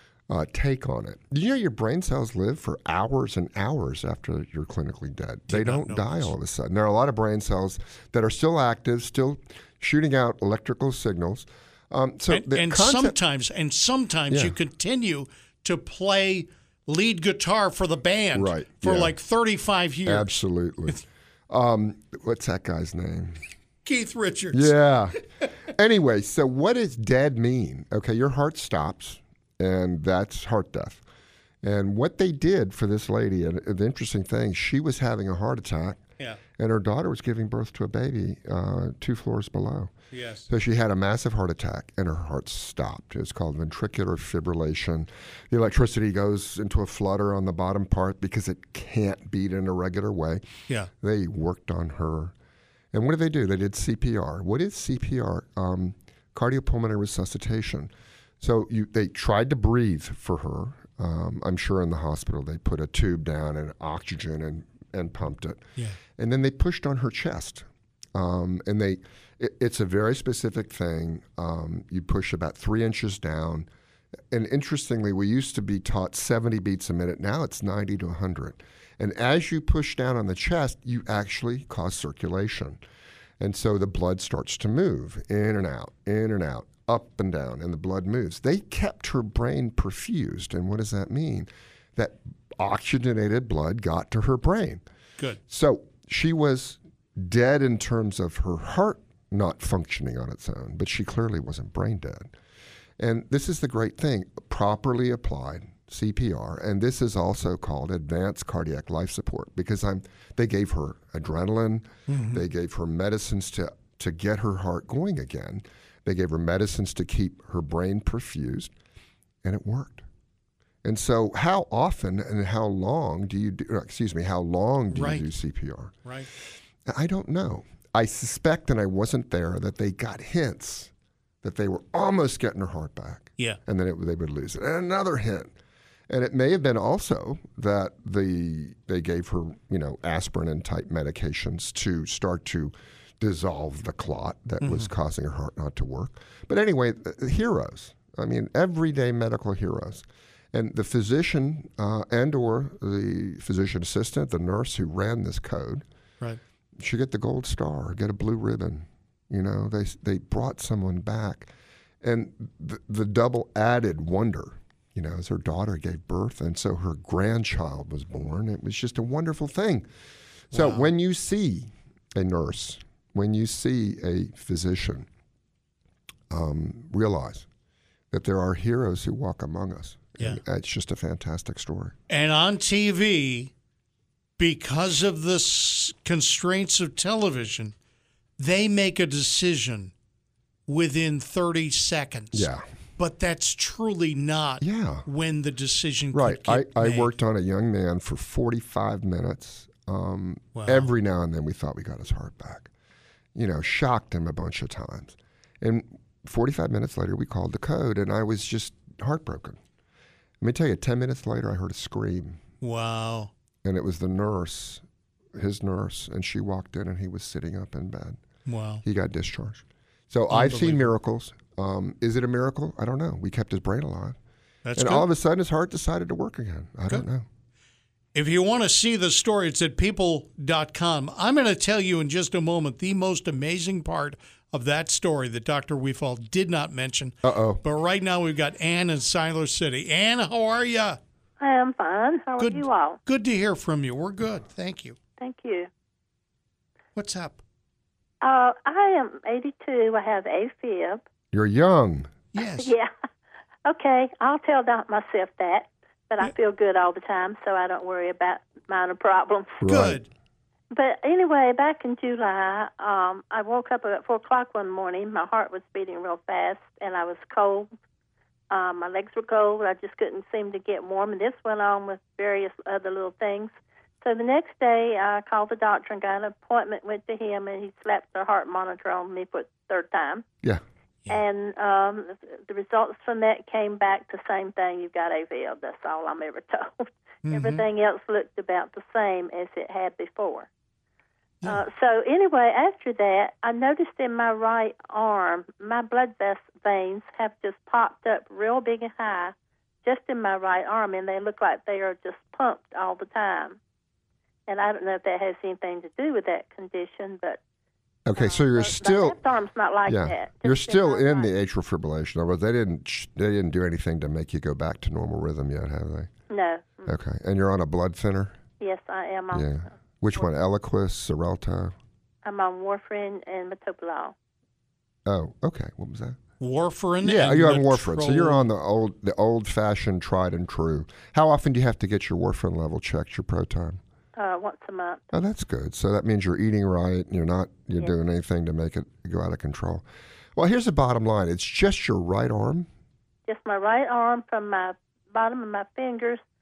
uh, take on it. Do you know your brain cells live for hours and hours after you're clinically dead? they don't die all of a sudden. There are a lot of brain cells that are still active, still shooting out electrical signals. Um, so and, the and concept, sometimes and sometimes Yeah. you continue to play lead guitar for the band Right, for yeah. like 35 years absolutely. um, what's that guy's name? keith richards Yeah. anyway, so what does dead mean? Okay, your heart stops, and that's heart death. And what they did for this lady, and the interesting thing, she was having a heart attack, yeah and her daughter was giving birth to a baby uh, two floors below. yes So she had a massive heart attack, and her heart stopped. It's called ventricular fibrillation. The electricity goes into a flutter on the bottom part because it can't beat in a regular way yeah they worked on her. And what did they do? They did CPR. What is CPR? Um, cardiopulmonary resuscitation. So you, they tried to breathe for her. Um, I'm sure in the hospital they put a tube down and oxygen and, and pumped it. Yeah. And then they pushed on her chest. Um, and they, it, it's a very specific thing. Um, you push about three inches down. And interestingly, we used to be taught 70 beats a minute. Now it's 90 to 100. And as you push down on the chest, you actually cause circulation. And so the blood starts to move in and out, in and out. up and down and the blood moves. They kept her brain perfused. And what does that mean? That oxygenated blood got to her brain. Good. So she was dead in terms of her heart not functioning on its own, but she clearly wasn't brain dead. And this is the great thing properly applied CPR, and this is also called advanced cardiac life support because I'm, they gave her adrenaline, Mm-hmm. Mhm. they gave her medicines to, to get her heart going again, they gave her medicines to keep her brain perfused, and it worked. And so, how often and how long do you do? or Excuse me, how long do Right. you do CPR? Right. I don't know. I suspect, and I wasn't there, that they got hints that they were almost getting her heart back. Yeah. And then it, they would lose it. And another hint. And it may have been also that the they gave her, you know, aspirin and type medications to start to dissolve the clot that was Mhm. causing her heart not to work. But anyway, th- heroes. I mean, everyday medical heroes. And the physician uh, and or the physician assistant, the nurse who ran this code, Right. should get the gold star, get a blue ribbon. You know, they they brought someone back, and the, the double added wonder. You know, as her daughter gave birth, and so her grandchild was born. It was just a wonderful thing. So when you see a nurse, when you see a physician, um, realize that there are heroes who walk among us. Yeah. And it's just a fantastic story. And on TV, because of the s- constraints of television, they make a decision within 30 seconds. Yeah. But that's truly not yeah. when the decision could Right. I, get I made. worked on a young man for 45 minutes. Um, Wow. Every now and then we thought we got his heart back. You know, shocked him a bunch of times. And 45 minutes later, we called the code, and I was just heartbroken. Let me tell you, 10 minutes later, I heard a scream, Wow. and it was the nurse, his nurse, and she walked in, and he was sitting up in bed. Wow. He got discharged. So I've seen Unbelievable. miracles. Um, is it a miracle? I don't know. We kept his brain alive. That's and good. all of a sudden, his heart decided to work again. I don't know. If you want to see the story, it's at people.com. I'm going to tell you in just a moment the most amazing part of that story that Dr. Weefall did not mention. Uh oh. But right now we've got Ann in Siler City. Ann, how are you? I am fine. How Good. are you all? Good to hear from you. We're good. Thank you. Thank you. What's up? Uh, I am 82. I have AFib. You're young. Yes. Yeah. Okay. I'll tell doc myself that, but I feel good all the time, so I don't worry about minor problems. Good. But anyway, back in July, um, I woke up at four o'clock one morning. My heart was beating real fast, and I was cold. Um, my legs were cold. I just couldn't seem to get warm, and this went on with various other little things. So the next day, I called the doctor and got an appointment. Went to him, and he slapped the heart monitor on me for the third time. Yeah. And um, the results from that came back the same thing. You've got AVL. That's all I'm ever told. Mm-hmm. Hmm. Everything else looked about the same as it had before. Uh, so anyway, after that, I noticed in my right arm, my blood ves- veins have just popped up real big and high, just in my right arm, and they look like they are just pumped all the time. And I don't know if that has anything to do with that condition, but Okay, so you're my still left arm's not like yeah, that. you're Just in still my in the atrial fibrillation. Although they didn't sh- they didn't do anything to make you go back to normal rhythm yet, have they? No. Okay, and you're on a blood thinner. Yes, I am. On, Yeah. Which one? Eliquis, Xarelto. I'm on warfarin and metoprolol. Oh, okay. What was that? Warfarin. yeah, and you're on warfarin, so you're Natrol- on the old the old fashioned tried and true. How often do you have to get your warfarin level checked? Your proton. Uh, once a month. Oh, that's good. So that means you're eating right. You're not you're Yeah. doing anything to make it go out of control. Well, here's the bottom line. It's just your right arm. just my right arm from my bottom of my fingers